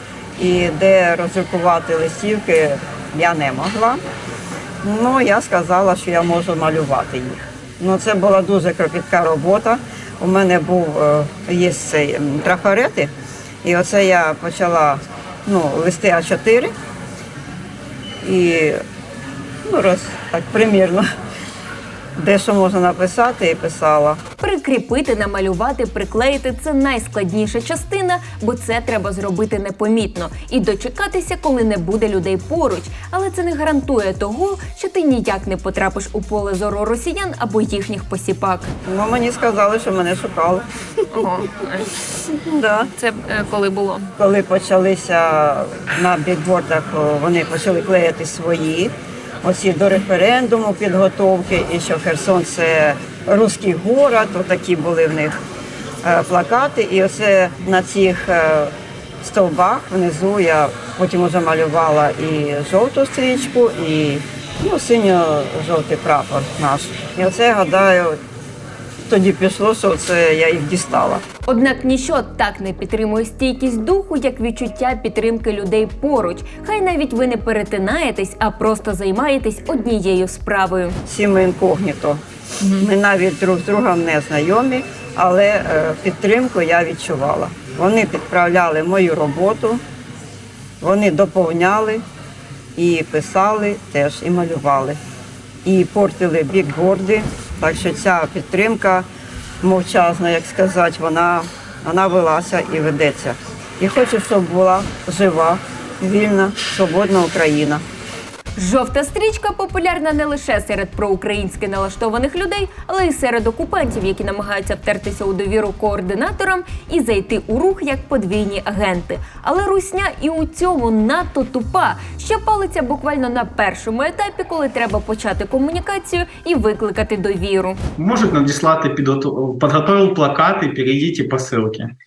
І де роздрукувати листівки я не могла. Ну, я сказала, що я можу малювати їх. Ну, це була дуже кропітка робота. У мене був е, є цей трафарети, і оце я почала ну, вести А4 і ну, роз, так примірно, де що можна написати, і писала. Прикріпити, намалювати, приклеїти це найскладніша частина, бо це треба зробити непомітно і дочекатися, коли не буде людей поруч. Але це не гарантує того, що ти ніяк не потрапиш у поле зору росіян або їхніх посіпак. Ну, мені сказали, що мене шукали. Ого, Да. це коли було? Коли почалися на бікбордах, вони почали клеїти свої. Оці до референдуму підготовки, і що Херсон це руський город, отакі були в них е, плакати. І оце на цих е, стовбах внизу я потім уже малювала і жовту стрічку, і ну, синьо-жовтий прапор наш. І оце, гадаю, тоді пішло, що це я їх дістала. Однак ніщо так не підтримує стійкість духу, як відчуття підтримки людей поруч. Хай навіть ви не перетинаєтесь, а просто займаєтесь однією справою. всі ми інкогніто. Ми навіть друг з другом не знайомі, але е, підтримку я відчувала. Вони підправляли мою роботу, вони доповняли і писали теж, і малювали. І портили бікборди. Так що ця підтримка мовчазна, як сказати, вона, вона велася і ведеться. І хочу, щоб була жива, вільна, свободна Україна. Жовта стрічка популярна не лише серед проукраїнськи налаштованих людей, але й серед окупантів, які намагаються втертися у довіру координаторам і зайти у рух як подвійні агенти. Але русня і у цьому надто тупа, що палиться буквально на першому етапі, коли треба почати комунікацію і викликати довіру. Можуть надіслати підготов... підготовив плакати, перейдіть по ссылці.